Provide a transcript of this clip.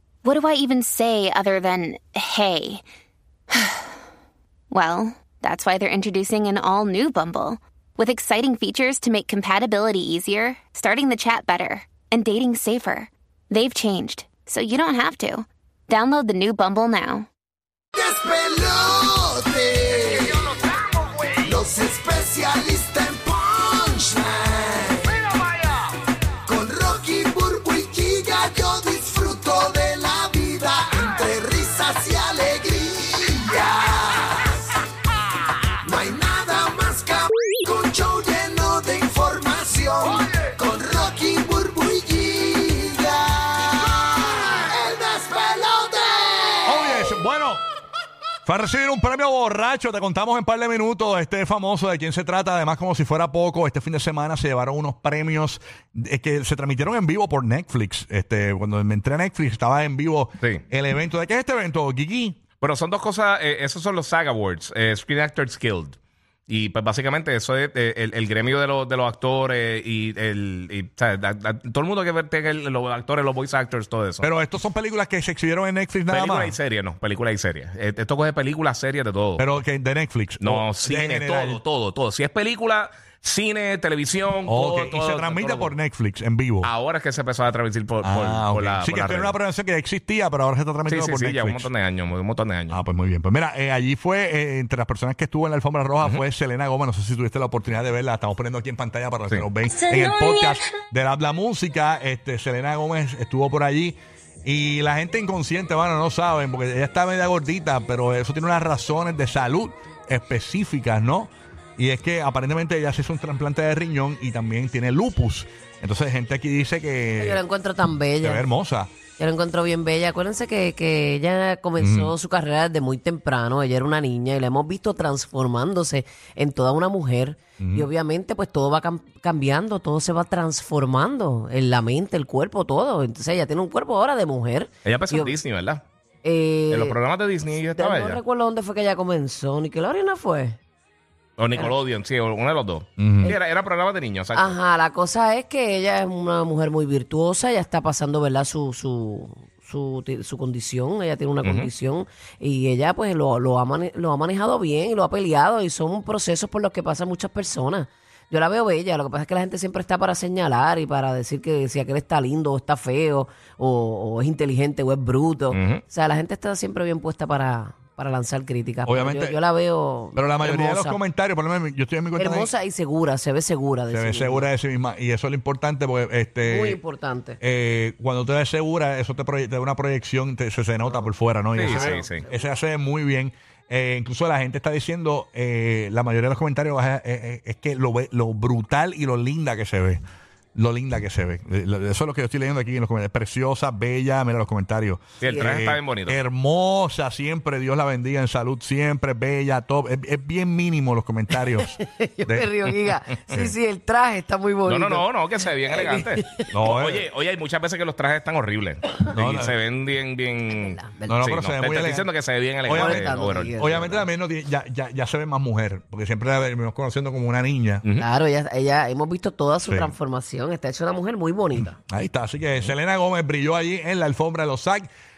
what do I even say other than hey? well, that's why they're introducing an all new Bumble with exciting features to make compatibility easier, starting the chat better, and dating safer. They've changed, so you don't have to. Download the new Bumble now. Despelote. Los especialistas en punchline. Con Rocky Burbu y Giga yo disfruto de la vida entre risas y alegrías. No hay nada más cabrón que un show lleno de información. Con Rocky Burbu y Giga. El despelote. Oh, yes. Bueno, fue a recibir un premio borracho. Te contamos en un par de minutos este famoso de quién se trata. Además, como si fuera poco, este fin de semana se llevaron unos premios eh, que se transmitieron en vivo por Netflix. Este, cuando me entré a Netflix estaba en vivo Sí. el evento. ¿De qué es este evento, Gigi? Bueno, son dos cosas, eh, esos son los SAG Awards, eh, Screen Actors Guild. Y pues básicamente eso es eh, el, el gremio de, los de los actores y, el, y, o sea, da- da- todo el mundo que ve- tenga el- los actores, los voice actors, todo eso. Pero estos son películas que se exhibieron en Netflix nada película y más. serie, no, película y serie. Eh, Esto coge películas, series, de todo. Pero que de Netflix. O no, de cine, general. todo, todo, todo. Si es película, cine, televisión, Ok, todo, y todo, se transmite todo, todo. por Netflix en vivo. Ahora es que se empezó a transmitir por, por- Ah, por ok. la. sí, por que esto la era red. una programación que ya existía, pero ahora se está Sí, transmitiendo sí, por sí, ya un Netflix. montón de años, un montón de años. Ah, pues muy bien. Pues mira, eh, allí fue, eh, entre las personas que estuvo en la alfombra roja, fue Selena Gómez. No sé si tuviste la oportunidad de verla. Estamos poniendo aquí en pantalla para los que Sí. nos ven en el podcast de la, la música. Este, Selena Gómez estuvo por allí. Y la gente inconsciente, bueno, no saben, porque ella está media gordita, pero eso tiene unas razones de salud específicas, ¿no? Y es que aparentemente ella se hizo un trasplante de riñón y también tiene lupus. Entonces, gente aquí dice Yo la Eh, que encuentro tan se ve bella. hermosa. Yo la encuentro bien bella. Acuérdense que, que ella comenzó su carrera desde muy temprano. Ella era una niña y la hemos visto transformándose en toda una mujer. Y obviamente, pues todo va cam- cambiando, todo se va transformando en la mente, el cuerpo, todo. Entonces ella tiene un cuerpo ahora de mujer. Ella empezó Y en ob- Disney, ¿verdad? eh, en los programas de Disney ella no estaba ella. recuerdo dónde fue que ella comenzó. Nickelodeon fue. O Nickelodeon, sí, o uno de los dos. Sí, era, era programa de niños, exacto. Ajá, la cosa es que ella es una mujer muy virtuosa, ella está pasando, ¿verdad? Su, su, su, ti- su condición, ella tiene una condición y ella pues lo, lo, ha mane- lo ha manejado bien y lo ha peleado y son procesos por los que pasan muchas personas. Yo la veo bella, lo que pasa es que la gente siempre está para señalar y para decir que si aquel está lindo o está feo o, o es inteligente o es bruto. O sea, la gente está siempre bien puesta para, para lanzar críticas. pero Obviamente. Yo, yo la veo Pero la mayoría de hermosa, los comentarios, por lo menos yo estoy en mi cuenta de- hermosa y segura, se ve segura de Se sí ve misma. segura de sí misma. Y eso es lo importante porque este, Muy importante. eh, cuando te ves segura, eso te, proye- te da una proyección, te- se, se nota por fuera, ¿no? Y Sí, eso sí, se- sí. eso se hace muy bien. Eh, incluso la gente está diciendo, eh, la mayoría de los comentarios es, es- es que lo, ve- lo brutal y lo linda que se ve. Lo linda que se ve. Eh, lo- Eso es lo que yo estoy leyendo aquí en los comentarios. Preciosa, bella, mira los comentarios. Eh, Sí, el traje está bien bonito. Hermosa siempre, Dios la bendiga en salud, siempre, bella, top. Es, es bien mínimo los comentarios. Yo de- me río, Giga. Sí, sí, el traje está muy bonito. No, no, no, no, que se ve Eh, bien elegante. No, O- eh. oye, oye, hay muchas veces que los trajes están horribles. No, y no. se ven bien, bien. No, no, pero se ve te- muy te estoy elegante. diciendo que se ve bien elegante. Obviamente, el overall. Miguel. Obviamente también no tiene- ya, ya, ya se ve más mujer, porque siempre la venimos conociendo como una niña. Mm. Claro, ella, ella, hemos visto toda su Sí. transformación. Está hecha una mujer muy bonita. Ahí está, así que Selena Gómez brilló allí en la alfombra de los SAC.